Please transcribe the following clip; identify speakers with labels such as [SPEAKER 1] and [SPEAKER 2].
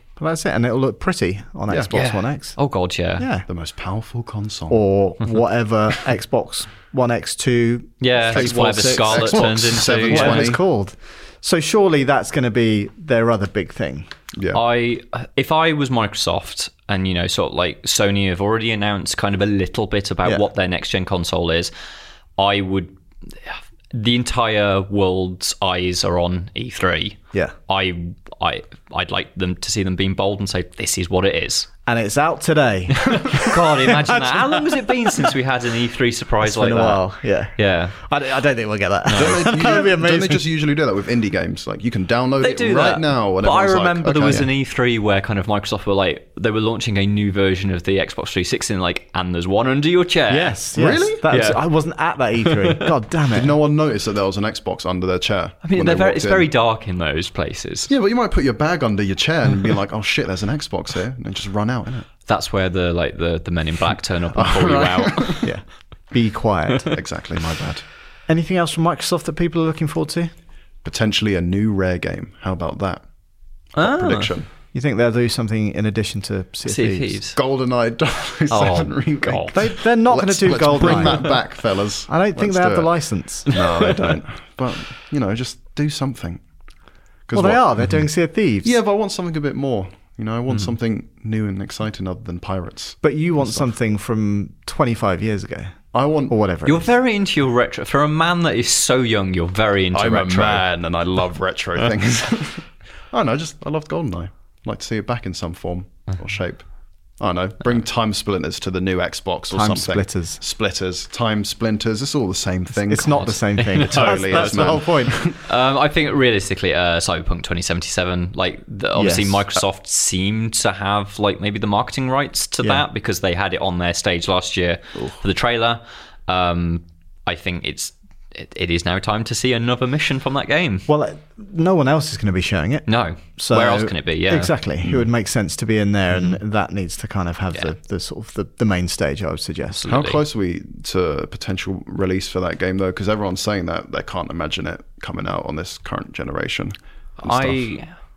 [SPEAKER 1] Well, that's it, and it'll look pretty on Xbox
[SPEAKER 2] Yeah.
[SPEAKER 1] One X
[SPEAKER 2] Oh God, yeah.
[SPEAKER 1] Yeah.
[SPEAKER 3] The most powerful console.
[SPEAKER 1] or whatever Xbox One X two.
[SPEAKER 2] Yeah, it's
[SPEAKER 1] Xbox
[SPEAKER 2] whatever
[SPEAKER 1] Six,
[SPEAKER 2] Scarlet
[SPEAKER 3] Xbox
[SPEAKER 2] turns into.
[SPEAKER 3] 720.
[SPEAKER 1] whatever it's
[SPEAKER 3] 20.
[SPEAKER 1] called. So surely that's going to be their other big thing.
[SPEAKER 3] yeah.
[SPEAKER 2] I if I was Microsoft and you know sort of like Sony have already announced kind of a little bit about
[SPEAKER 1] Yeah.
[SPEAKER 2] what their next gen console is, I would the entire world's eyes are on E3.
[SPEAKER 1] Yeah.
[SPEAKER 2] I I I'd like them to see them being bold and say this is what it is.
[SPEAKER 1] And it's out today.
[SPEAKER 2] God, imagine that. How long has it been since we had an E3 surprise
[SPEAKER 1] It's been
[SPEAKER 2] like
[SPEAKER 1] a
[SPEAKER 2] that?
[SPEAKER 1] while. Yeah.
[SPEAKER 2] Yeah.
[SPEAKER 1] I, don't- I don't think we'll get that.
[SPEAKER 3] Don't they,
[SPEAKER 1] That'd be
[SPEAKER 3] usually- don't they
[SPEAKER 1] amazing.
[SPEAKER 3] just usually do that with indie games? Like you can download
[SPEAKER 2] They
[SPEAKER 3] it
[SPEAKER 2] do
[SPEAKER 3] right
[SPEAKER 2] that.
[SPEAKER 3] now. And
[SPEAKER 2] But I
[SPEAKER 3] everyone's like,
[SPEAKER 2] remember there
[SPEAKER 3] okay,
[SPEAKER 2] was
[SPEAKER 3] yeah.
[SPEAKER 2] an e- E3 where kind of Microsoft were like they were launching a new version of the Xbox 360 and like and there's one under your chair.
[SPEAKER 1] Yes, yes.
[SPEAKER 3] Really?
[SPEAKER 1] That was-
[SPEAKER 2] Yeah.
[SPEAKER 1] I wasn't at that E3. God damn it.
[SPEAKER 3] No one noticed that there was an Xbox under their chair.
[SPEAKER 2] I mean,
[SPEAKER 3] when
[SPEAKER 2] they're
[SPEAKER 3] they
[SPEAKER 2] very,
[SPEAKER 3] walked
[SPEAKER 2] it's
[SPEAKER 3] in.
[SPEAKER 2] very dark in those places.
[SPEAKER 3] Yeah, but you might put your bag under your chair and be like, "Oh shit, there's an Xbox here," and then just run out. Innit?
[SPEAKER 2] That's where the like the, the men in black turn up and pull you out.
[SPEAKER 1] Yeah. Be quiet.
[SPEAKER 3] Exactly, my bad.
[SPEAKER 1] Anything else from Microsoft that people are looking forward to?
[SPEAKER 3] Potentially a new rare game. How about that?
[SPEAKER 2] Ah.
[SPEAKER 3] Hot Prediction.
[SPEAKER 1] You think they'll do something in addition to Sea of
[SPEAKER 2] Sea of
[SPEAKER 1] Thieves?
[SPEAKER 2] Thieves.
[SPEAKER 3] GoldenEye 007
[SPEAKER 2] Oh,
[SPEAKER 3] remake.
[SPEAKER 2] God.
[SPEAKER 1] They, they're not going to
[SPEAKER 3] Let's-
[SPEAKER 1] do
[SPEAKER 3] let's
[SPEAKER 1] Goldeneye.
[SPEAKER 3] Bring that back, fellas.
[SPEAKER 1] I don't think
[SPEAKER 3] Let's
[SPEAKER 1] they
[SPEAKER 3] do
[SPEAKER 1] have the
[SPEAKER 3] it.
[SPEAKER 1] license.
[SPEAKER 3] No, they don't. But you know, just do something. 'Cause
[SPEAKER 1] well, they
[SPEAKER 3] what-
[SPEAKER 1] are. They're doing Sea of Thieves.
[SPEAKER 3] Yeah, but I want something a bit more. You know, I
[SPEAKER 2] Hmm.
[SPEAKER 3] want something new and exciting other than pirates.
[SPEAKER 1] But you want something from 25 years ago
[SPEAKER 3] I want
[SPEAKER 1] or whatever. it
[SPEAKER 2] You're
[SPEAKER 1] is.
[SPEAKER 2] very into your retro. For a man that is so young, you're very into
[SPEAKER 3] I'm
[SPEAKER 2] retro.
[SPEAKER 3] a man and I love
[SPEAKER 2] Uh.
[SPEAKER 3] retro things. I don't know, just I love Goldeneye. I'd like to see it back in some form
[SPEAKER 2] Uh-huh.
[SPEAKER 3] or shape. I don't know.
[SPEAKER 2] Uh.
[SPEAKER 3] Bring time splinters to the new Xbox or
[SPEAKER 1] Time
[SPEAKER 3] something.
[SPEAKER 1] splitters.
[SPEAKER 3] Splitters, time splinters. It's all the same thing.
[SPEAKER 1] it's not the same thing.
[SPEAKER 3] totally
[SPEAKER 1] that's, that's
[SPEAKER 3] is,
[SPEAKER 1] the
[SPEAKER 3] man.
[SPEAKER 1] whole point.
[SPEAKER 2] Um, I think realistically, uh, Cyberpunk 2077, like the, obviously
[SPEAKER 1] Yes.
[SPEAKER 2] Microsoft seemed to have like maybe the marketing rights to
[SPEAKER 1] Yeah.
[SPEAKER 2] that because they had it on their stage last year for the trailer. Um, I think it's it, it is now time to see another mission from that game.
[SPEAKER 1] well, uh, no one else is going to be showing it.
[SPEAKER 2] No,
[SPEAKER 1] So
[SPEAKER 2] where else can it be? Yeah, Mm-hmm.
[SPEAKER 1] exactly. It would make sense to be in there, and that needs to kind of have the, the sort of the, the main stage. I would suggest.
[SPEAKER 3] How close are we to a potential release for that game though? Because everyone's saying that they can't imagine it coming out on this current generation. and stuff.
[SPEAKER 2] I